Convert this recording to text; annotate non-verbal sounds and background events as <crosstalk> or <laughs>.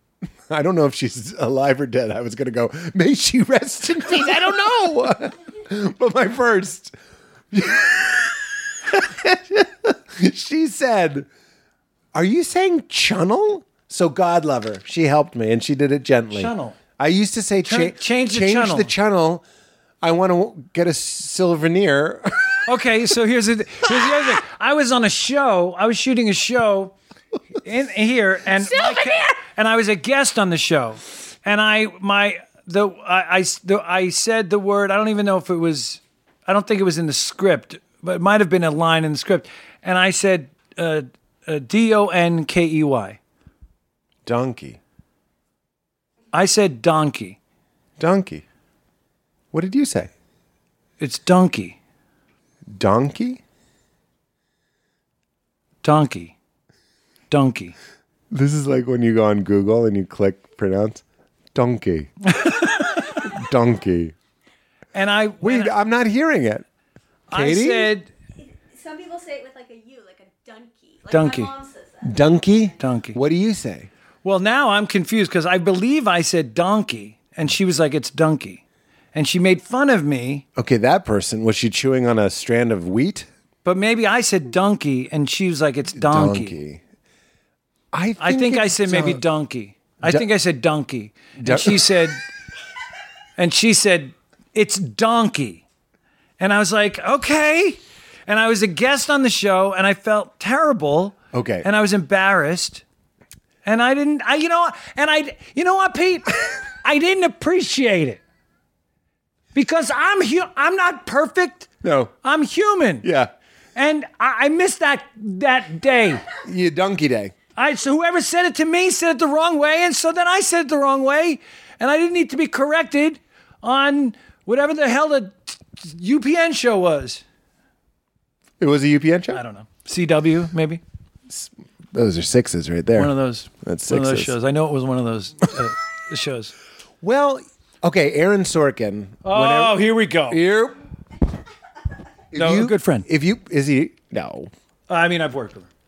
<laughs> I don't know if she's alive or dead. I was going to go, may she rest in peace. I don't know. <laughs> but my first. she said, Are you saying channel? So God love her. She helped me and she did it gently. Channel. I used to say Turn- cha- change the channel. the channel. I want to get a souvenir. <laughs> Okay, so here's the, here's the other thing. I was on a show. I was shooting a show in here, and my ca- and I was a guest on the show, and I my the I I s- the, I said the word. I don't even know if it was. I don't think it was in the script, but it might have been a line in the script. And I said uh, uh, D O N K E Y. Donkey. I said donkey. Donkey. What did you say? It's donkey, Donkey? donkey, donkey. This is like when you go on Google and you click pronounce donkey. <laughs> donkey. And I Wait, and I'm not hearing it. I Katie? said Some people say it with like a U, like a donkey. Like Donkey. My mom says that. Donkey? Donkey. What do you say? Well, now I'm confused because I believe I said donkey, and she was like, "It's donkey," and she made fun of me. Okay, that person, was she chewing on a strand of wheat? But maybe I said donkey, and she was like, "It's donkey." I think I think I it's said maybe don- donkey. I Do- think I said donkey, Don- and she said, and she said, "It's donkey," and I was like, "Okay." And I was a guest on the show, and I felt terrible. Okay. And I was embarrassed, and I didn't. I you know, and I you know what, Pete, I didn't appreciate it because I'm hu- I'm not perfect. No. I'm human. Yeah. And I, I missed that that day. You donkey day. I so whoever said it to me said it the wrong way, and so then I said it the wrong way, and I didn't need to be corrected on whatever the hell the UPN show was. It was a UPN show? I don't know. CW maybe Those are sixes right there. one of those. That's one of those sexist. shows. I know it was one of those <laughs> uh, shows. Well, okay, Aaron Sorkin. Oh, here we go. Here. If No, a good friend. If you is he no. I mean, I've worked with him.